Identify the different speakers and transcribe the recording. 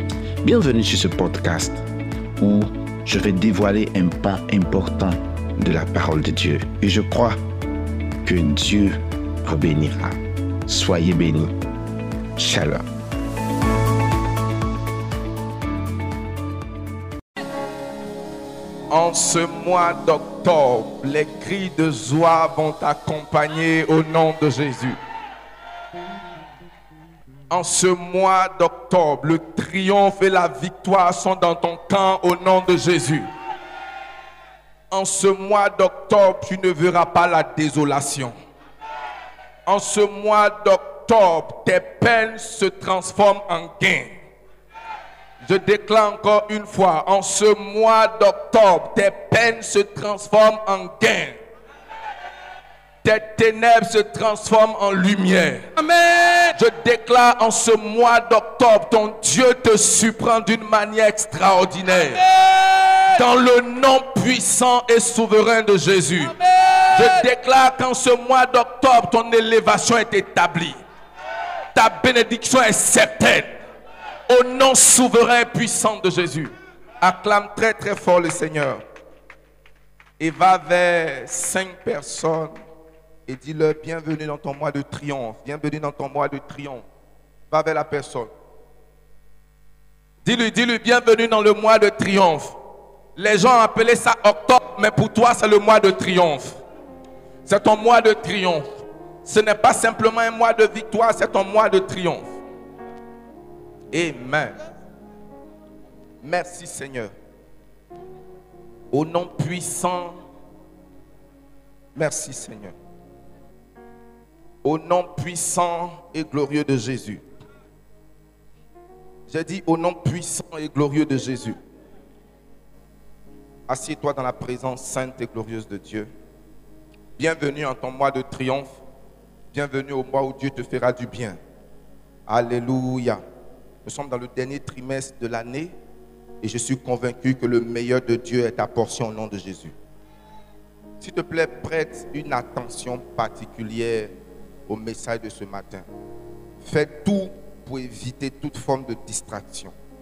Speaker 1: Bienvenue sur ce podcast où je vais dévoiler un pan important de la parole de Dieu. Et je crois que Dieu vous bénira. Soyez bénis. Shalom.
Speaker 2: En ce mois d'octobre, les cris de joie vont t'accompagner au nom de Jésus. En ce mois d'octobre, le triomphe et la victoire sont dans ton camp au nom de Jésus. En ce mois d'octobre, tu ne verras pas la désolation. En ce mois d'octobre, tes peines se transforment en gains. Je déclare encore une fois, en ce mois d'octobre, tes peines se transforment en gains. Tes ténèbres se transforment en lumière.
Speaker 3: Amen.
Speaker 2: Je déclare en ce mois d'octobre, ton Dieu te surprend d'une manière extraordinaire. Dans le nom puissant et souverain de Jésus. Je déclare qu'en ce mois d'octobre, ton élévation est établie. Ta bénédiction est certaine. Au nom souverain et puissant de Jésus. Acclame très très fort le Seigneur. Et va vers cinq personnes et dis-leur bienvenue dans ton mois de triomphe. Bienvenue dans ton mois de triomphe. Va vers la personne. Dis-lui, dis-lui bienvenue dans le mois de triomphe. Les gens appelé ça octobre, mais pour toi c'est le mois de triomphe. C'est ton mois de triomphe. Ce n'est pas simplement un mois de victoire, c'est ton mois de triomphe. Amen. Merci Seigneur. Au nom puissant, merci Seigneur. Au nom puissant et glorieux de Jésus. J'ai dit au nom puissant et glorieux de Jésus. Assieds-toi dans la présence sainte et glorieuse de Dieu. Bienvenue en ton mois de triomphe. Bienvenue au mois où Dieu te fera du bien. Alléluia. Nous sommes dans le dernier trimestre de l'année et je suis convaincu que le meilleur de Dieu est ta portion au nom de Jésus. S'il te plaît, prête une attention particulière au message de ce matin. Fais tout pour éviter toute forme de distraction.